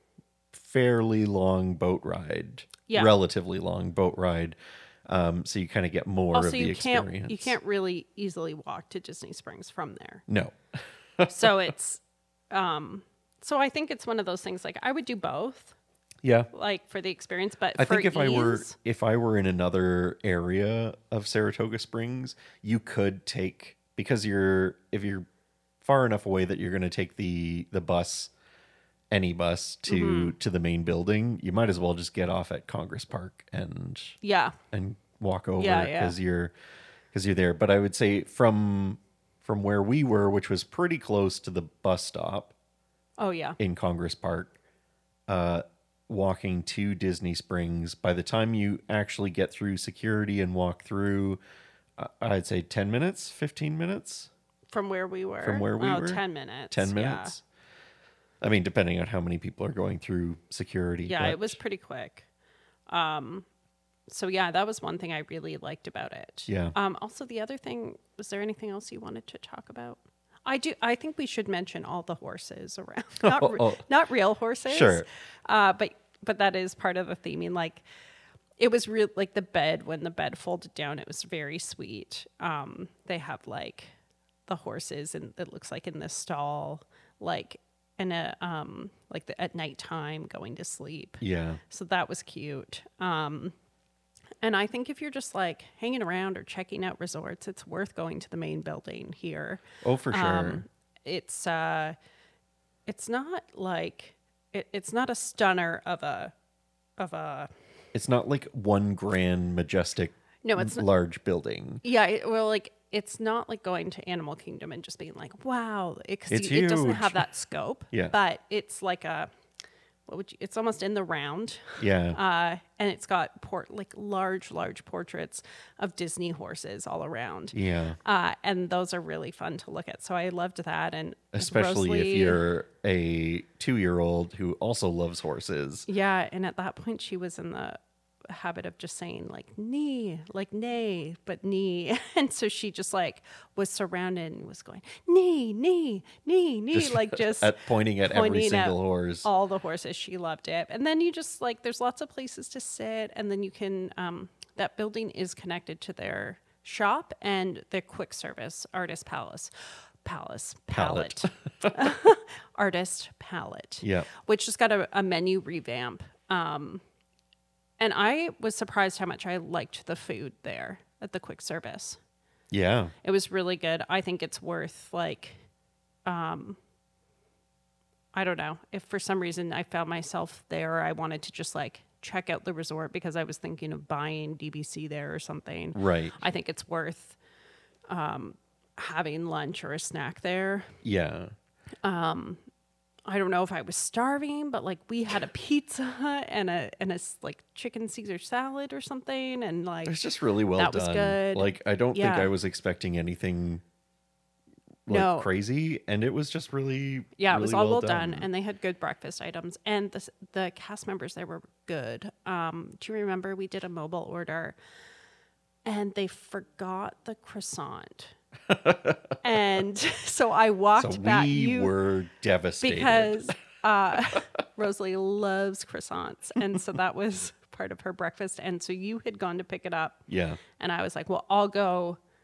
fairly long boat ride. Yeah. Relatively long boat ride. Um so you kind of get more of also the Oh, you experience. can't you can't really easily walk to Disney Springs from there. No. so it's um so I think it's one of those things like I would do both Yeah. like for the experience but I for think if I were ease- if I were in another area of Saratoga Springs, you could take because you're if you're far enough away that you're going to take the the bus any bus to Mm-hmm. to the main building, you might as well just get off at Congress Park and yeah and walk over Yeah, because yeah. you're because you're there. But I would say from from where we were, which was pretty close to the bus stop, oh yeah in Congress Park, uh, walking to Disney Springs. By the time you actually get through security and walk through, I- I'd say 10 minutes, 15 minutes, from where we were From where we oh, were? 10 minutes 10 yeah. minutes. I mean, depending on how many people are going through security. yeah, but it was pretty quick Um, so yeah, that was one thing I really liked about it. Yeah. Um, also, the other thing was there anything else you wanted to talk about? I do. I think we should mention all the horses around, not, re- Oh. not real horses. Sure. Uh, but but that is part of the theming. Like it was real. Like the bed when the bed folded down, it was very sweet. Um, they have like the horses, and it looks like in the stall, like in a um like the, at nighttime going to sleep. Yeah. So that was cute. Um, and I think if you're just like hanging around or checking out resorts, it's worth going to the main building here. Oh, for sure. Um, it's uh, it's not like it, it's not a stunner of a of a it's not like one grand majestic no. It's not, large building. yeah. It, well, like it's not like going to Animal Kingdom and just being like, wow, it, 'cause It's you- it doesn't huge. have that scope. Yeah. but it's like a what would you? It's almost in the round. Yeah. uh, and it's got port like large, large portraits of Disney horses all around. yeah. Uh, and those are really fun to look at. So I loved that. And Especially Rosalie- if you're a two year old who also loves horses. yeah. And at that point, she was in the habit of just saying like knee, like nay, but knee. And so she just like was surrounded and was going knee, knee, knee, knee, like just at pointing at every pointing at single horse. all the horses. She loved it. And then you just like there's lots of places to sit, and then you can um, that building is connected to their shop and their quick service artist palace, palace Palette. palette, artist palette. Yeah. which just got a, a menu revamp. Um, and I was surprised how much I liked the food there at the quick service. Yeah. It was really good. I think it's worth like um I don't know. If for some reason I found myself there, I wanted to just like check out the resort because I was thinking of buying DBC there or something. Right. I think it's worth um having lunch or a snack there. Yeah. I don't know if I was starving, but like we had a pizza and a and a s- like chicken Caesar salad or something and like It's just really well That was done. good. Like I don't Yeah. think I was expecting anything like No. crazy, and it was just really Yeah, it was really all well done. and they had good breakfast items, and the s- the cast members there were good. Um, do you remember we did a mobile order, and they forgot the croissant, and so I walked so back. we you were devastated because uh, Rosalie loves croissants, and so that was part of her breakfast. And so you had gone to pick it up, yeah, and I was like, well, I'll go